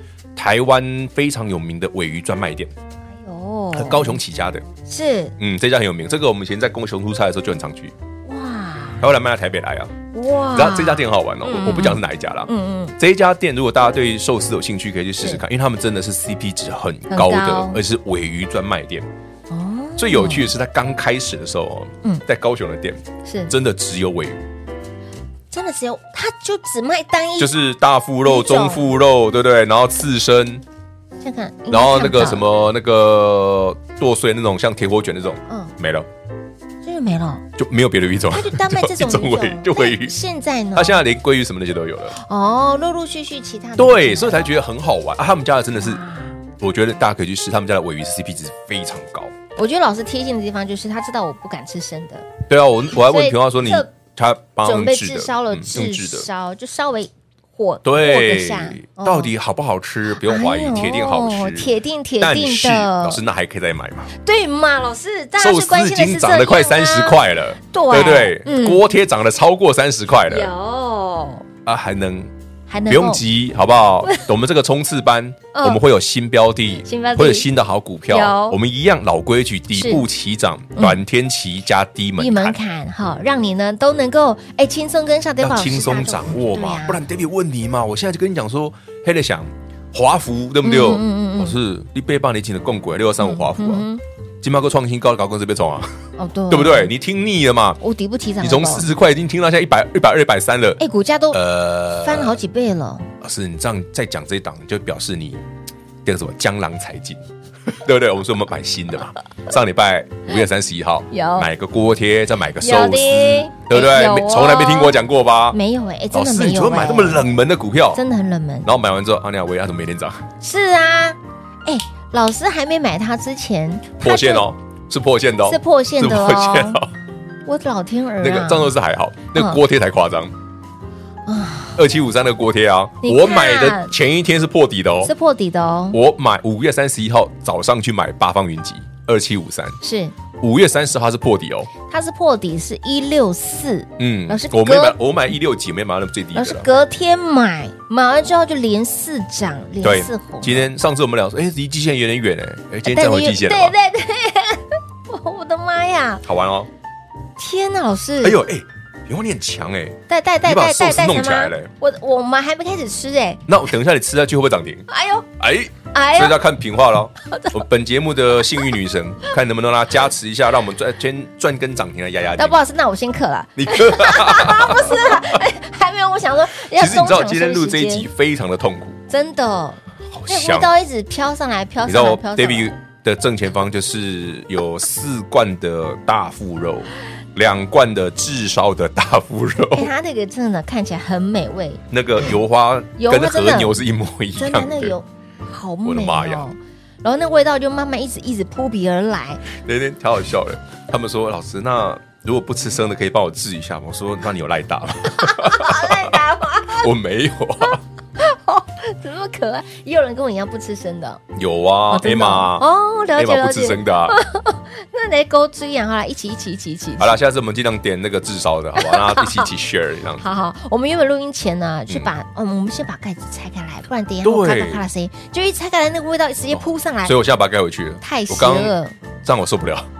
台湾非常有名的尾鱼专卖店，哦，高雄起家的，是嗯，这家很有名。这个我们以前在高雄出差的时候就很常去，哇他后来卖到台北来啊。哇！然后这家店很好玩哦，我我不讲是哪一家啦。嗯嗯这一家店如果大家对寿司有兴趣，可以去试试看，因为他们真的是 CP 值很高很高的，而且是尾鱼专卖店。哦最有趣的是，他刚开始的时候哦，嗯在高雄的店是真的只有尾鱼。真的只有他就只卖单一，就是大腹肉、一种嗯中腹肉，对不对？然后刺身，看看，应该然后那看不个到什，么那个剁碎那种，像铁火卷那种，嗯，没了，就是没了，就没有别的鱼种他就单 卖这种一种鱼尾种就尾鱼但。现在呢？他现在连鲑鱼什么那些都有了，哦，陆陆续续其他的对，所是以才觉得很好玩啊！他们家的真的是，我觉得大家可以去试，他们家的尾鱼 CP 值非常高。我觉得老师贴心的地方就是他知道我不敢吃生的，对啊，我我所还以问平花说你这他帮他准用备制的炙烧了，嗯炙用制的，烧就稍微火过个对下，哦，到底好不好吃不用怀疑哎，呦铁定好吃，铁定铁但定是的老师那还可以再买吗？对嘛？老师，大家寿最关司已心的经是涨了快这样啊三十，块了，对不对？嗯锅贴涨了超过三十块了，有啊，还能还能不用急，好 不好？我们这个冲刺班，嗯我们会有新标的新标的，会有新的好股票有，我们一样老规矩，底部起涨，短天期加低一门门槛，槛哈，让你呢都能够哎轻松跟上对要方轻松掌握嘛，不然然 David 问你嘛，我现在就跟你讲说，黑的想华孚对不嗯对？嗯嗯嗯嗯我是你背半年前的共轨六二三五华孚啊，金茂哥创新高，高公司被冲啊，哦对对不对？？你听腻了嘛？无敌不起涨，你从四十块已经听到现在一百、一百二、一百三了。哎股价都呃，翻了好几倍了，老师，你这样再讲这一档，就表示你这个什么江郎才尽， 对不对？我们说我们买新的 嘛，上礼拜五月三十一号有买个锅贴，再买个寿有司的，对不哎对有哦？没从来没听过讲过吧？没有哎哎真老的师，没你怎有么哎买这么冷门的股票？真的很冷门然，后买完之后，阿尼亚维亚怎么每天涨？是啊，哎老师还没买它之前破线，哦，是破线的哦，是破线的哦是破线哦。它就我老天儿啊那个藏寿司还好，那个嗯锅贴才夸张。二七五三的锅贴啊，啊你看我买的前一天是破底的哦是。破底的哦，我买五月三十一号早上去买八方云集二七五三，是五月三十号是破底哦。它是破底是一六四，嗯老师我没隔买，我买一六几，没买到那最低老的师了。隔天买，买完之后就连四涨，连四红。啊今天上次我们俩说，哎，离极限有点远哎，哎，今天但站回你极限了对嘛，对对， 我我的妈呀！好玩哦。天哪，老师，哎呦哎，平花你很强哎，带带带你把带带寿司带弄起来什了么？我我们还没开始吃哎，那我等一下你吃下去会不会涨停？哎呦哎，哎所以呦，要看平话喽。我本节目的幸运女神，看能不能让她加持一下，让我们赚先赚根涨停来压啊压那惊不。好意思，那我先渴 了，你哥，不是啦，哎 还没有，我想说要其实你中知道场今天休录息这一时集间，非常的痛苦，真的，哦好那香味。道一直飘上来，飘你知道上来，我飘上 David 来。的正前方就是有四罐的大腹肉， 两罐的炙烧的大腹肉， 哎，它那个真的看起来很美味，那个油花油花跟真和的牛是一模一真样的那的个。油好美哦。我的妈呀然后那味道就慢慢一直一直扑鼻而来，那天超好笑的，他们说老师，那如果不吃生的，可以帮我治一下吗？我说那你有赖大吗？ 好赖打吗？ 我没有哦啊。怎么那么可爱？也有人跟我一样不吃生的有啊真的，Emma，哦，了解 Emma 了不吃解。生的啊。那来勾追呀，好啦，一起一起一起一起。好了，下次我们尽量点那个炙烧的，好吧？让大家一起一起 share 这样子。好好，我们原本录音前呢，去把嗯，我们先把盖子拆开来，不然等一下对会咔啦咔啦声音，就一拆开来那个味道直接扑上来所以，我现在把它盖回去了。太我邪刚恶，让我受不了，